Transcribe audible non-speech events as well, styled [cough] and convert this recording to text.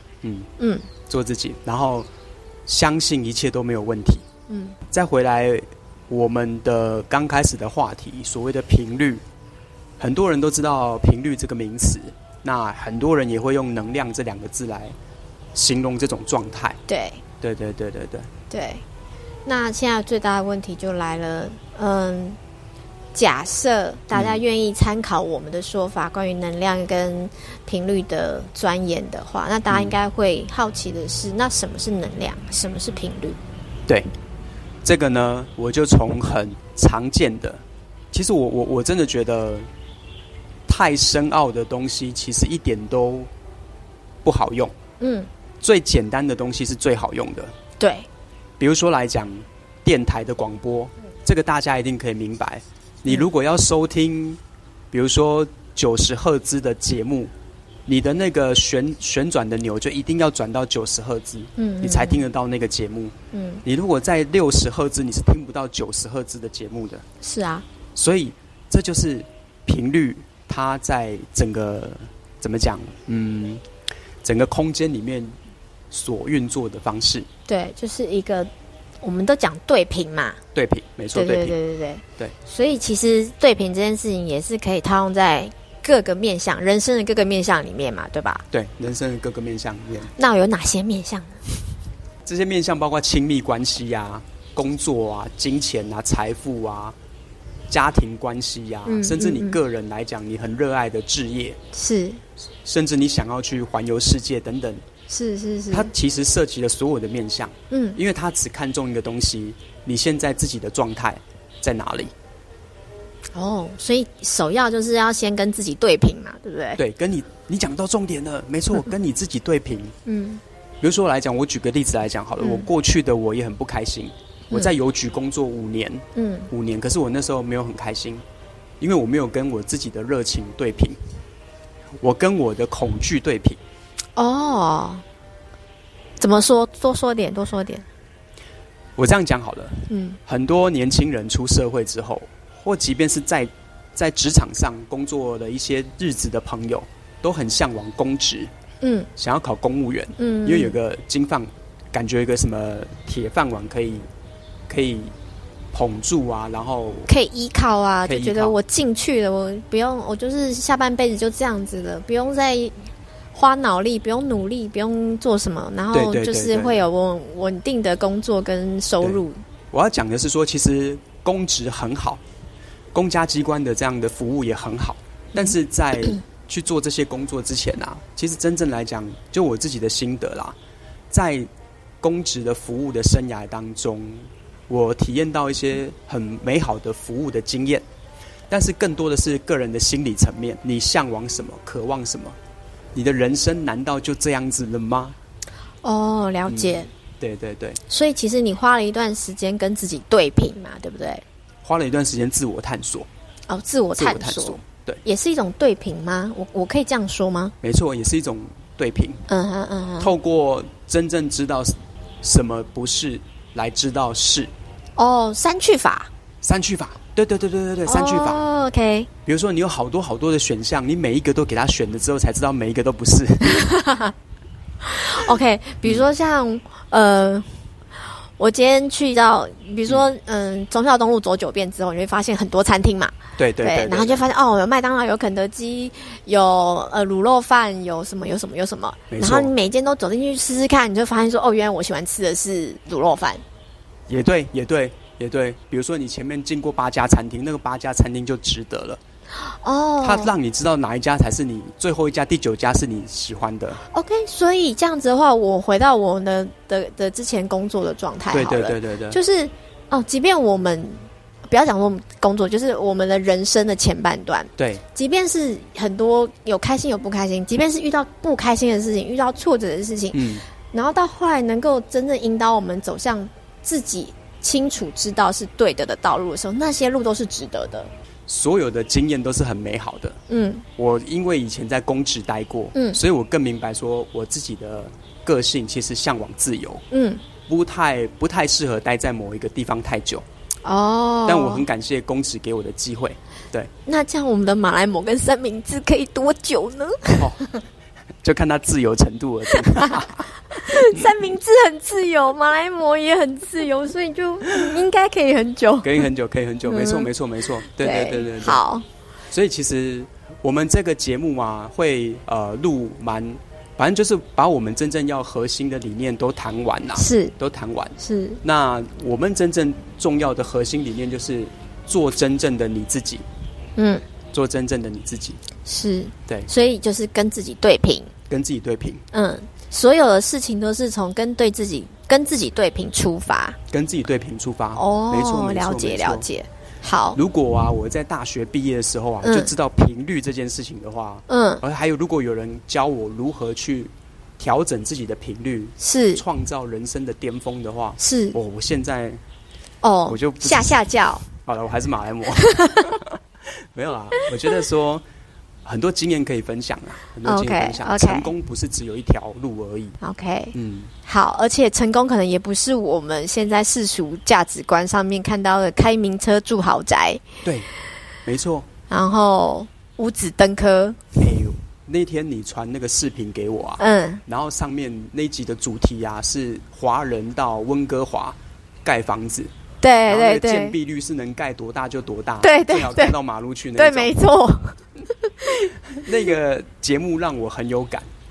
嗯，嗯做自己，然后相信一切都没有问题。嗯再回来我们的刚开始的话题，所谓的频率，很多人都知道频率这个名词，那很多人也会用能量这两个字来形容这种状态。对。对对对对对，对，那现在最大的问题就来了，嗯，假设大家嗯愿意参考我们的说法，关于能量跟频率的钻研的话，那大家应该会好奇的是，那什么是能量，什么是频率？这个呢，我就从很常见的，其实我我我真的觉得太深奥的东西，其实一点都不好用。嗯，最简单的东西是最好用的，对，比如说来讲电台的广播，这个大家一定可以明白。你嗯如果要收听，比如说九十赫兹的节目，你的那个旋旋转的钮就一定要转到九十赫兹，嗯，你才听得到那个节目。嗯，嗯，你如果在六十赫兹，你是听不到九十赫兹的节目的。是啊，所以这就是频率，它在整个怎么讲，嗯，整个空间里面所运作的方式。对，就是一个我们都讲对频嘛，对频，没错，对对对对频，对对对，所以其实对频这件事情也是可以套用在各个面向，人生的各个面向里面嘛，对吧？对人生的各个面向里面，那有哪些面向呢？这些面向包括亲密关系呀、工作啊、金钱啊、财富啊、家庭关系呀、嗯甚至你嗯嗯个人来讲，你很热爱的置业，是甚至你想要去环游世界等等，是是是，它其实涉及了所有的面向。嗯因为他只看重一个东西，你现在自己的状态在哪里？哦，所以首要就是要先跟自己对平嘛，对不对？对，跟你你讲到重点了，没错，跟你自己对平。嗯比如说我来讲，我举个例子来讲好了，嗯我过去的我也很不开心，我在邮局工作五年，嗯五年，可是我那时候没有很开心，因为我没有跟我自己的热情对平，我跟我的恐惧对平。哦，怎么说？多说点，多说点。我这样讲好了，嗯很多年轻人出社会之后，或即便是在在职场上工作的一些日子的朋友，都很向往公职，嗯想要考公务员，嗯，因为有个金饭，感觉有个什么铁饭碗可以可以捧住啊，然后可以依靠啊，可以就依靠觉得我进去了，我不用，我就是下半辈子就这样子了，不用再花脑力，不用努力，不用做什么，然后对对对就是会有稳稳定的工作跟收入。我要讲的是说，其实公职很好，公家机关的这样的服务也很好，但是在去做这些工作之前啊，其实真正来讲，就我自己的心得啦，在公职的服务的生涯当中，我体验到一些很美好的服务的经验，但是更多的是个人的心理层面，你向往什么，渴望什么，你的人生难道就这样子了吗？哦，了嗯解。对对对，所以其实你花了一段时间跟自己对平嘛，对不对？花了一段时间自我探索，哦，自我自探我探索。也是一种对平吗？我我可以这样说吗？没错，也是一种对平。嗯哼嗯哼。透过真正知道什么不是，来知道是哦，删去法，三去法。对对对对对对，三去法。哦、OK，比如说，你有好多好多的选项，你每一个都给它选了之后，才知道每一个都不 [laughs] 是。 OK，比如说像、呃，我今天去到，比如说嗯、忠孝东路走九遍之后，你会发现很多餐厅嘛，对对对然后就发现哦，有麦当劳，有肯德基，有呃卤肉饭，有什么有什么有什么，没然错后你每间都走进去试试看，你就发现说哦，原来我喜欢吃的是卤肉饭，也对也对也对。比如说，你前面进过八家餐厅，那个八家餐厅就值得了，哦，它让你知道哪一家才是你最后一家，第九家是你喜欢的。 OK，所以这样子的话，我回到我的的的之前工作的状态好对了，对对对对，就是哦，即便我们不要讲说我们工作，就是我们的人生的前半段，对即便是很多有开心有不开心，即便是遇到不开心的事情，遇到挫折的事情，嗯，然后到后来能够真正引导我们走向自己清楚知道是对的的道路的时候，那些路都是值得的。所有的经验都是很美好的。嗯，我因为以前在公职待过，嗯所以我更明白说我自己的个性其实向往自由，嗯，不太不太适合待在某一个地方太久。哦，但我很感谢公职给我的机 [laughs] 会。那这样我们的马来貘跟三明治可以多久呢？哦 [laughs] 就看他自由程度 [laughs] 而定。三明治很自由，马来貘也很自由，所以就嗯应该可以很久。可以很久，可以很久，没错，嗯没错，没错，对对对对对。好，所以其实我们这个节目啊，会呃录蛮，反正就是把我们真正要核心的理念都谈完啦，是都谈完。是，那我们真正重要的核心理念就是做真正的你自己，嗯，做真正的你自己，是，对所以就是跟自己对平，跟自己对平，嗯，所有的事情都是从跟对自己、跟自己对平出发。跟自己对平出发。哦，没错，没错了解没错了解。好，如果啊，我在大学毕业的时候啊，嗯就知道频率这件事情的话，嗯，而还有如果有人教我如何去调整自己的频率，是创造人生的巅峰的话，是我我现在哦我，就不知下下教，好了，我还是马来 [laughs] 模。 [laughs] 没有啦，我觉得说很多经验可以分享啊，很多经验分享 OK，OK 成功不是只有一条路而已。 OK，嗯，好，而且成功可能也不是我们现在世俗价值观上面看到的开名车、住豪宅，对，没错。然后五子登科，哎呦，那天你传那个视频给我啊，嗯，然后上面那一集的主题啊是华人到温哥华盖房子，然对后那对个建对，蔽率是能盖多大就多大，对对最好对盖到马路去那对，种没错，那个节目让我很有感，